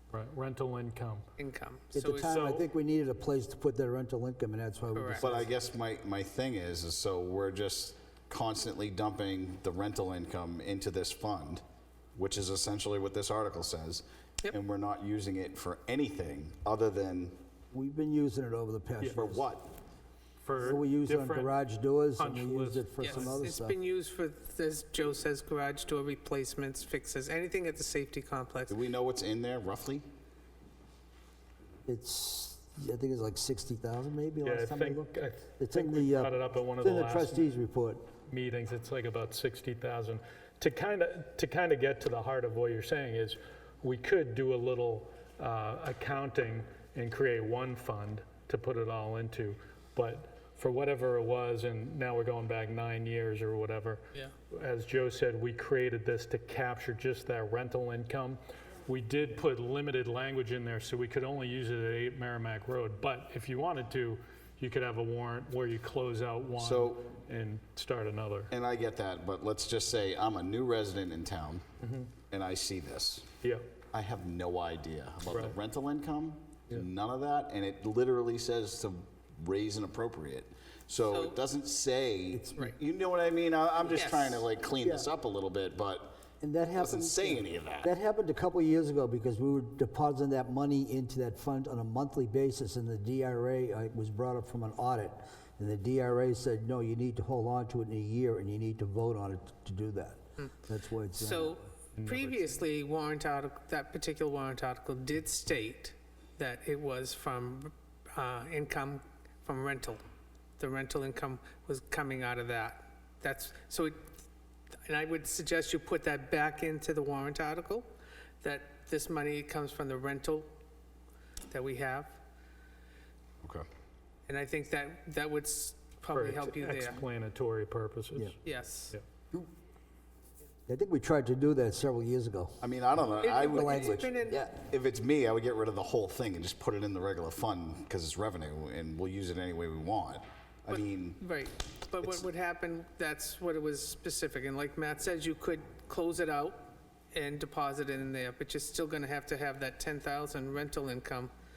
Right, rental income. income. At So the it's- time, I so- think we needed a place to put that rental income, and that's why we Correct. But I guess my, my thing is, is so we're just constantly dumping the rental income into this fund, which is essentially what this article says. Yep. And we're not using it for anything other than, We've been using it over the past year. for what? For We use it on different- garage doors, and we punch used it list. for Yes, some other it's stuff. been used for, as Joe says, garage door replacements, fixes, anything at the safety complex. Do we know what's in there roughly? It's, I think it's like 60,000 maybe, Yeah, I last time I think, looked. I It's in think we the, uh, cut it up at one of the It's in the last trustees' report. meetings. It's like about 60,000. To kind of, to kind of get to the heart of what you're saying is, we could do a little uh, accounting and create one fund to put it all into, but for whatever it was, and now we're going back nine years or whatever. Yeah. As Joe said, we created this to capture just that rental income. We did put limited language in there, so we could only use it at 8 Merrimack Road. But if you wanted to, you could have a warrant where you close out one So- and start another. And I get that, but let's just say I'm a new resident in town Mm-hmm. and I see this. Yeah, I have no idea about the Right. rental income, none of that, and it literally says to raise and appropriate. So So- it doesn't say, Right. you know what I mean? I- I'm just Yes. trying to like clean this up a little bit, but And that it doesn't happened, say any of that. that happened a couple years ago because we were depositing that money into that fund on a monthly basis and the DRA, uh, it was brought up from an audit. And the DRA said, no, you need to hold on to it in a year and you need to vote on it to do that. Hmm. That's why it's, in there. So previously, warrant article, that particular warrant article did state that it was from uh, income from rental. The rental income was coming out of that. That's, so it, and I would suggest you put that back into the warrant article, that this money comes from the rental that we have. Okay. And I think that, that would s- for probably help you there. explanatory purposes. Yes. Yeah. I think we tried to do that several years ago. I mean, I don't know, I It- would, It's been in, Yeah, if it's me, I would get rid of the whole thing and just put it in the regular fund, because it's revenue, and we'll use it any way we want. I mean, Right, but what It's- would happen, that's what it was specific, and like Matt says, you could close it out and deposit it in there, but you're still gonna have to have that 10,000 rental income